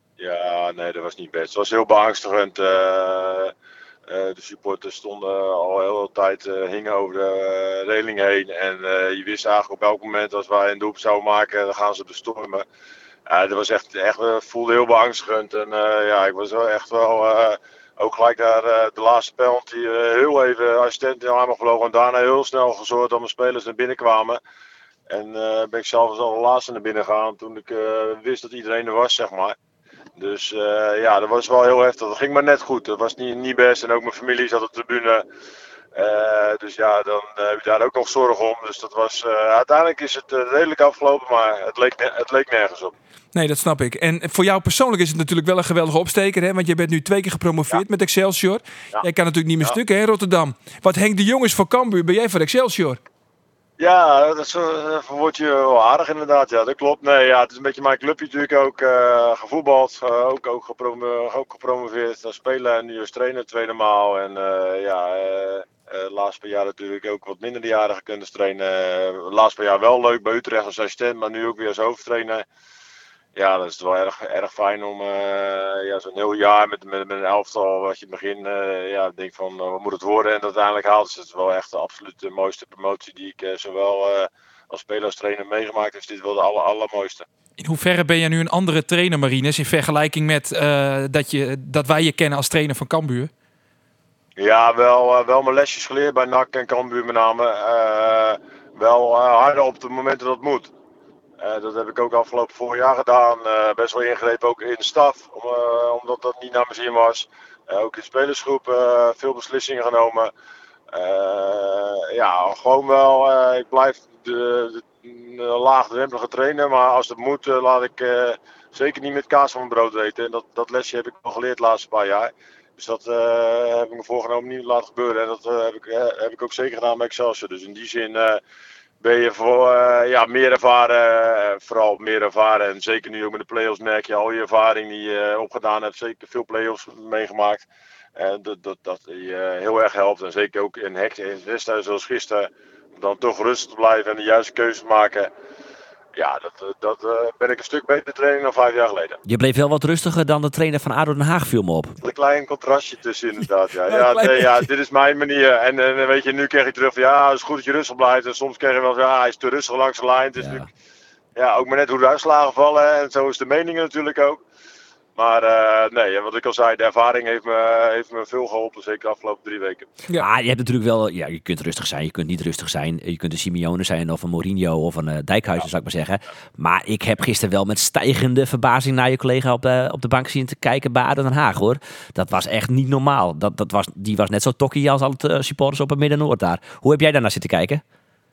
Ja, nee, dat was niet best. Het was heel beangstigend. eh, eh, de supporters stonden al heel veel tijd, hingen over de reling heen. En je wist eigenlijk op elk moment als wij een doelpunt zouden maken, dan gaan ze bestormen. Dat was echt, echt voelde heel beangstigend. En ja, ik was wel echt wel, ook gelijk daar eh, de laatste penalty, eh, heel even assistent in de. En daarna heel snel gezorgd dat mijn spelers naar binnen kwamen. En eh, ben ik zelf als allerlaatste naar binnen gegaan toen ik wist dat iedereen er was, zeg maar. Dus ja, dat was wel heel heftig. Dat ging maar net goed. Dat was niet, niet best. En ook mijn familie zat op de tribune. Eh, dus ja, dan eh, heb je daar ook nog zorgen om. Dus dat was, eh, uiteindelijk is het redelijk afgelopen, maar het leek, het leek nergens op. Nee, dat snap ik. En voor jou persoonlijk is het natuurlijk wel een geweldige opsteker. Hè? Want je bent nu twee keer gepromoveerd met Excelsior. Jij kan natuurlijk niet meer Ja. stukken hè, Rotterdam. Wat Henk de Jong is voor Cambuur, ben jij voor Excelsior? Ja, dat eh, verwoord je wel aardig inderdaad. Ja, dat klopt. Nee, ja, het is een beetje mijn clubje natuurlijk ook. eh, gevoetbald, eh, ook, ook, ook gepromoveerd als speler en nu als trainer tweede maal. En ja, laatst paar jaar natuurlijk ook wat minder jaren gekund als trainer. Eh, laatst paar jaar wel leuk bij Utrecht als assistent, maar nu ook weer als hoofdtrainer. Ja, dat is wel erg, erg fijn om eh, ja, zo'n heel jaar met, met, met een elftal wat je in het begin eh, ja, denkt van eh, wat moet het worden en dat uiteindelijk haalt. Dus het is wel echt de absoluut mooiste promotie die ik zowel als speler als trainer meegemaakt heb. Dus dit wel de aller, allermooiste. In hoeverre ben jij nu een andere trainer, Marines, in vergelijking met dat, je, dat wij je kennen als trainer van Cambuur? Ja, wel, wel mijn lesjes geleerd bij NAC en Cambuur met name. Wel harder op de momenten dat het moet. Eh, dat heb ik ook afgelopen voorjaar gedaan. Eh, best wel ingrepen ook in de staf, eh, omdat dat niet naar mijn zin was. Ook in de spelersgroep veel beslissingen genomen. Ja, gewoon wel. ik blijf de, de, laagdrempelige trainer, maar als het moet, laat ik zeker niet met kaas van mijn brood eten. En dat, dat lesje heb ik wel geleerd de laatste paar jaar. Dus dat heb ik me voorgenomen niet te laten gebeuren. En dat heb, ik, heb ik ook zeker gedaan bij Excelsior. Dus in die zin ben je voor eh, ja, meer ervaren. eh, vooral meer ervaren. En zeker nu ook met de play-offs merk je al je ervaring die je opgedaan hebt. Zeker veel play-offs meegemaakt. En dat, dat, dat je heel erg helpt. En zeker ook in in wedstrijden zoals gisteren. Dan toch rustig te blijven en de juiste keuze te maken. Ja, dat, eh, dat eh, ben ik een stuk beter training dan vijf jaar geleden. Je bleef wel wat rustiger dan de trainer van ADO Den Haag, viel me op. Een klein contrastje tussen inderdaad. Ja, Ja, nee, dit is mijn manier. En, en weet je, nu krijg je terug van ja, het is goed dat je rustig blijft. En soms krijg je wel van ja, hij is te rustig langs de lijn. Het is ja, ook maar net hoe de uitslagen vallen. En zo is de mening natuurlijk ook. Maar eh, nee, wat ik al zei, de ervaring heeft me, heeft me veel geholpen. Zeker de afgelopen drie weken. Ja. Ah, je hebt natuurlijk wel, ja, je kunt rustig zijn, je kunt niet rustig zijn. Je kunt een Simeone zijn of een Mourinho of een eh, Dijkhuizen, zou ik maar zeggen. Maar ik heb gisteren wel met stijgende verbazing naar je collega op de, op de bank zien te kijken bij ADO Den Haag, hoor. Dat was echt niet normaal. Dat, dat was, die was net zo tokkie als al het supporters op het Midden-Noord daar. Hoe heb jij daarnaar zitten kijken?